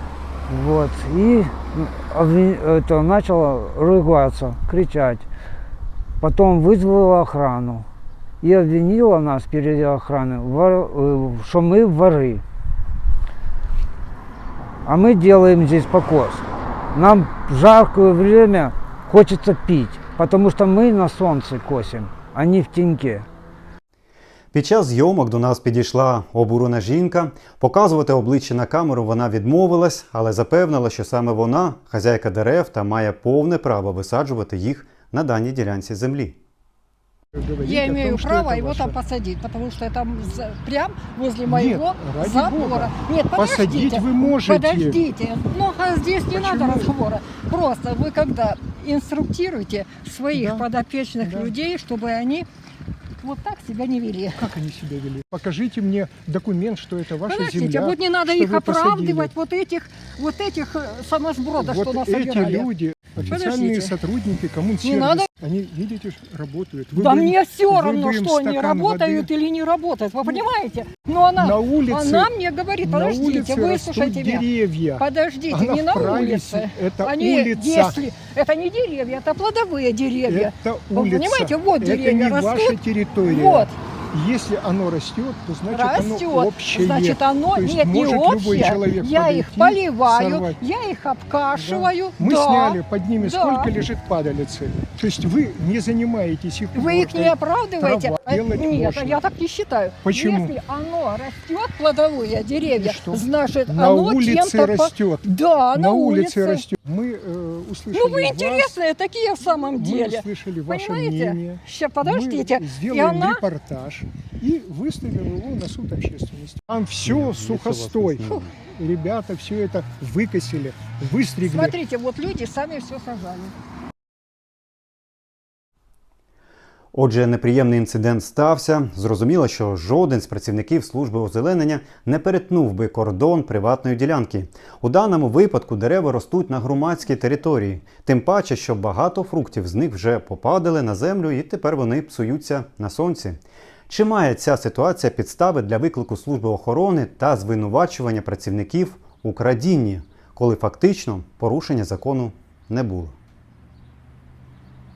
вот, и ну, это, начала ругаться, кричать. Потом вызвала охрану и обвинила нас перед охраной, э, что мы воры. А мы делаем здесь покос. Нам в жаркое время хочется пить, потому что мы на солнце косим, а не в теньке. Під час зйомок до нас підійшла обурена жінка. Показувати обличчя на камеру вона відмовилась, але запевнила, що саме вона хазяйка дерев та має повне право висаджувати їх на даній ділянці землі. Я имею том, право его ваше. там посадить, потому что это прям возле моего ради забора. бога. Нет, Посадить подождите. вы можете. Подождите. Ну, а здесь не надо Почему? разговора. Просто вы когда инструктируете своих Да, подопечных да. людей, чтобы они вот так себя не вели. Как они себя вели? Покажите мне документ, что это ваша Подождите, земля. вот не надо их вы посадили. оправдывать, вот этих, вот этих э, самосбродов, Вот что нас эти собирали. люди, официальные Подождите. сотрудники коммунсервиса, надо. они, видите, ж, работают. Вы да бы им- мне все вы равно, им что они стакан работают воды- или не работают. Вы понимаете? Но она, На улице, она мне говорит, на подождите, улице растут выслушайте меня. деревья. Подождите, Она не на вправе улице. си- это Они, улица. если это не деревья, это плодовые деревья. Это улица. понимаете, вот это деревья не растут. ваша территория. Вот, Если оно растет, то значит растет, оно общее. Значит, оно то есть нет, может не общее. Любой человек я подойти, их поливаю, сорвать. я их обкашиваю. Да. Мы да. сняли под ними, да. сколько лежит падалицы. То есть вы не занимаетесь их. Вы их не оправдываете? А, э, нет, можно. я так не считаю. Почему? Если оно растет, плодовые деревья, значит, на оно улице растет. По... Да, на, на улице. улице растет. Мы э, услышали Ну, вы вас, интересные такие в самом деле. Мы услышали ваше Понимаете? мнение. Сейчас, подождите. Мы сделали и она... репортаж и выставим его на суд общественности. Там все Нет, сухостой. Ребята все это выкосили, выстригли. Смотрите, вот люди сами все сажали. Отже, неприємний інцидент стався. Зрозуміло, що жоден з працівників служби озеленення не перетнув би кордон приватної ділянки. У даному випадку дерева ростуть на громадській території, тим паче, що багато фруктів з них вже попадали на землю і тепер вони псуються на сонці. Чи має ця ситуація підстави для виклику служби охорони та звинувачування працівників у крадінні, коли фактично порушення закону не було?